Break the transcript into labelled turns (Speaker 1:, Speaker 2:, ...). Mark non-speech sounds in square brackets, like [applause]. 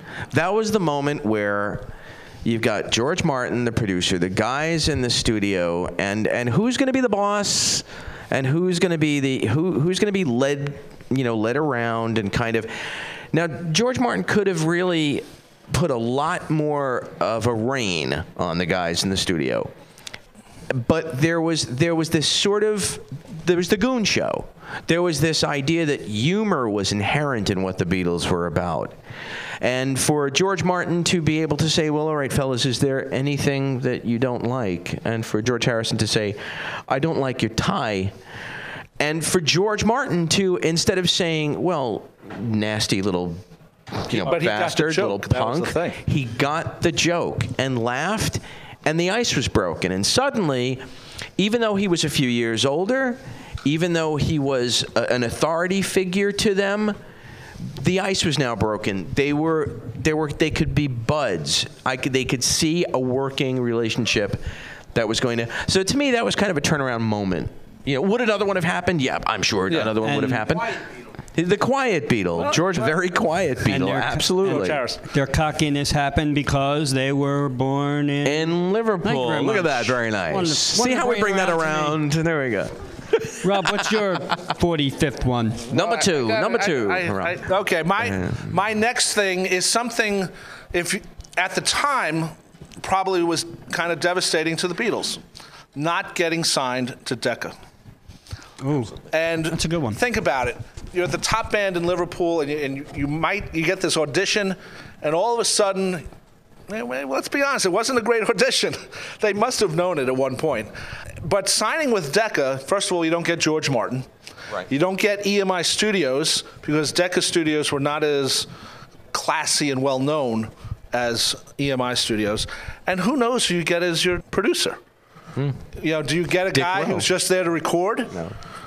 Speaker 1: That was the moment where you've got George Martin, the producer, the guys in the studio, and and who's going to be the boss, and who's going to be the who who's going to be led, you know, led around and kind of. Now, George Martin could have really put a lot more of a rein on the guys in the studio but there was there was this sort of there was the goon show. There was this idea that humor was inherent in what the Beatles were about. And for George Martin to be able to say, "Well, all right, fellas, is there anything that you don't like?" and for George Harrison to say, "I don't like your tie." And for George Martin to instead of saying, "Well, nasty little you know,
Speaker 2: But he got the
Speaker 1: bastard, little
Speaker 2: joke. That was the
Speaker 1: punk,"
Speaker 2: thing.
Speaker 1: he got the joke and laughed and the ice was broken and suddenly even though he was a few years older even though he was a, an authority figure to them the ice was now broken they were they were they could be buds i could they could see a working relationship that was going to so to me that was kind of a turnaround moment you know would another one have happened yeah i'm sure another one would have
Speaker 3: And-
Speaker 1: happened the quiet beetle george very quiet beetle
Speaker 3: they're-
Speaker 1: absolutely
Speaker 2: Harris.
Speaker 3: Their cockiness happened because they were born
Speaker 1: in
Speaker 3: in. Thank you
Speaker 1: Liverpool.
Speaker 3: very
Speaker 1: Look at that,
Speaker 3: much.
Speaker 1: very nice.
Speaker 3: Wonderful-
Speaker 1: See how
Speaker 3: wonderful
Speaker 1: we bring that
Speaker 3: around
Speaker 1: around. There we go.
Speaker 3: Rob, what's your 45th one?
Speaker 1: Number two,
Speaker 2: I- I-
Speaker 1: number
Speaker 2: I-
Speaker 1: two.
Speaker 2: I-
Speaker 1: Rob.
Speaker 2: I- okay, my my next thing is something. If you- at the time, probably was kind of devastating to the Beatles, not getting signed to Decca.
Speaker 3: Ooh.
Speaker 2: And
Speaker 3: That's a good one.
Speaker 2: Think about it. You're at the top band in Liverpool, and you, and you- you might you get this audition, and all of a sudden, eh, well, let's be honest, it wasn't a great [laughs] audition. they must have known it at one point. But signing with Decca, first of all, you don't get George Martin. Right. You don't get EMI Studios because Decca Studios were not as classy and well known as EMI Studios. And who knows who you get as your producer? You know, do you get a guy
Speaker 1: Rowe.
Speaker 2: who's just there to record? No.